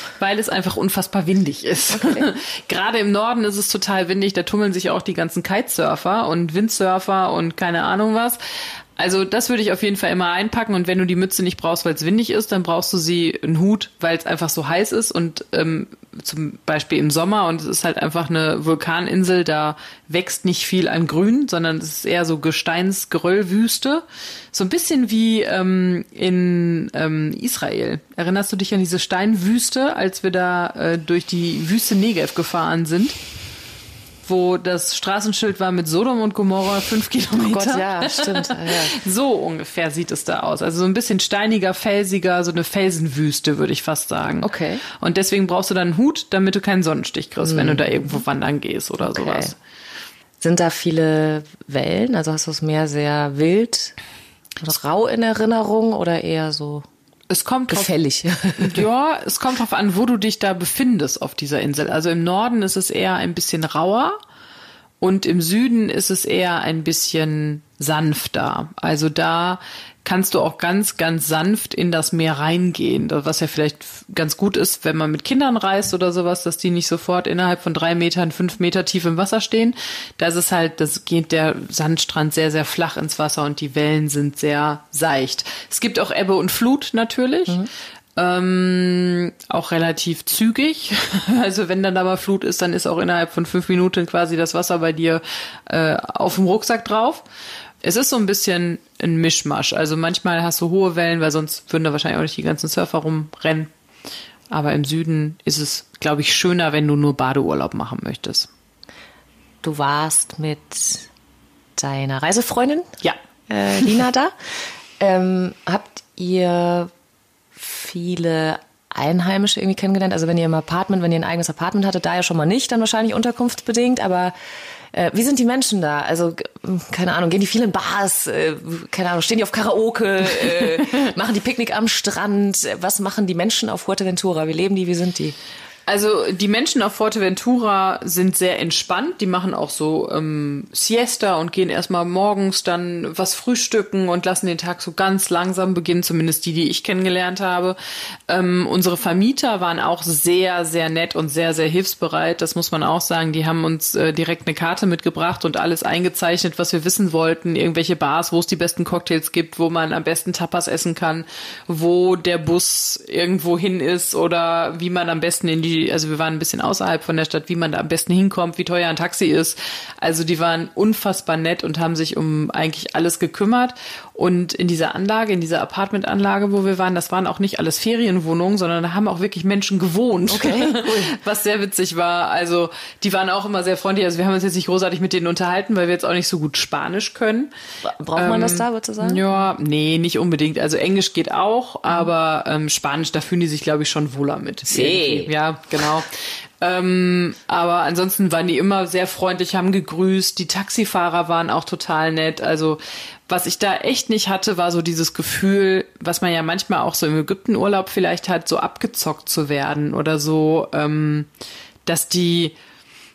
Weil es einfach unfassbar windig ist. Gerade im Norden ist es total windig, da tummeln sich auch die ganzen Kitesurfer und Windsurfer und keine Ahnung was. Also das würde ich auf jeden Fall immer einpacken und wenn du die Mütze nicht brauchst, weil es windig ist, dann brauchst du sie einen Hut, weil es einfach so heiß ist und ähm, zum Beispiel im Sommer und es ist halt einfach eine Vulkaninsel, da wächst nicht viel an Grün, sondern es ist eher so Gesteinsgeröllwüste, so ein bisschen wie ähm, in ähm, Israel. Erinnerst du dich an diese Steinwüste, als wir da äh, durch die Wüste Negev gefahren sind? Wo das Straßenschild war mit Sodom und Gomorra fünf Kilometer. Oh Gott, ja, stimmt. Ja. So ungefähr sieht es da aus. Also so ein bisschen steiniger, felsiger, so eine Felsenwüste, würde ich fast sagen. Okay. Und deswegen brauchst du dann einen Hut, damit du keinen Sonnenstich kriegst, wenn du da irgendwo wandern gehst oder Okay. sowas. Sind da viele Wellen? Also hast du das Meer sehr wild, rau in Erinnerung oder eher so Es kommt gefällig? ja, es kommt drauf an, wo du dich da befindest auf dieser Insel. Also im Norden ist es eher ein bisschen rauer und im Süden ist es eher ein bisschen sanfter. Also da kannst du auch ganz, ganz sanft in das Meer reingehen, was ja vielleicht ganz gut ist, wenn man mit Kindern reist oder sowas, dass die nicht sofort innerhalb von drei Metern, fünf Meter tief im Wasser stehen. Da ist halt, das geht der Sandstrand sehr, sehr flach ins Wasser und die Wellen sind sehr seicht. Es gibt auch Ebbe und Flut natürlich. Ähm, auch relativ zügig. Also wenn dann da mal Flut ist, dann ist auch innerhalb von fünf Minuten quasi das Wasser bei dir äh, auf dem Rucksack drauf. Es ist so ein bisschen ein Mischmasch. Also manchmal hast du hohe Wellen, weil sonst würden da wahrscheinlich auch nicht die ganzen Surfer rumrennen. Aber im Süden ist es, glaube ich, schöner, wenn du nur Badeurlaub machen möchtest. Du warst mit deiner Reisefreundin, Ja. äh, Lina, da. Ähm, habt ihr viele Einheimische irgendwie kennengelernt? Also wenn ihr im Apartment, wenn ihr ein eigenes Apartment hattet, da ja schon mal nicht, dann wahrscheinlich unterkunftsbedingt, aber äh, wie sind die Menschen da? Also, keine Ahnung, gehen die viel in Bars? Äh, keine Ahnung, stehen die auf Karaoke? Äh, machen die Picknick am Strand? Was machen die Menschen auf Fuerteventura? Wie leben die? Wie sind die? Also die Menschen auf Fuerteventura sind sehr entspannt. Die machen auch so ähm, Siesta und gehen erstmal morgens dann was frühstücken und lassen den Tag so ganz langsam beginnen, zumindest die, die ich kennengelernt habe. Ähm, unsere Vermieter waren auch sehr, sehr nett und sehr, sehr hilfsbereit. Das muss man auch sagen. Die haben uns äh, direkt eine Karte mitgebracht und alles eingezeichnet, was wir wissen wollten. Irgendwelche Bars, wo es die besten Cocktails gibt, wo man am besten Tapas essen kann, wo der Bus irgendwo hin ist oder wie man am besten in die die, also wir waren ein bisschen außerhalb von der Stadt, wie man da am besten hinkommt, wie teuer ein Taxi ist. Also die waren unfassbar nett und haben sich um eigentlich alles gekümmert. Und in dieser Anlage, in dieser Apartmentanlage, wo wir waren, das waren auch nicht alles Ferienwohnungen, sondern da haben auch wirklich Menschen gewohnt. Okay, cool. Was sehr witzig war. Also die waren auch immer sehr freundlich. Also wir haben uns jetzt nicht großartig mit denen unterhalten, weil wir jetzt auch nicht so gut Spanisch können. Braucht man das da, würdest du sagen? Ja, nee, nicht unbedingt. Also Englisch geht auch, aber ähm, Spanisch, da fühlen die sich, glaube ich, schon wohler mit. Sí. Ja, genau. Ähm, aber ansonsten waren die immer sehr freundlich, haben gegrüßt. Die Taxifahrer waren auch total nett. Also was ich da echt nicht hatte, war so dieses Gefühl, was man ja manchmal auch so im Ägyptenurlaub vielleicht hat, so abgezockt zu werden oder so, ähm, dass die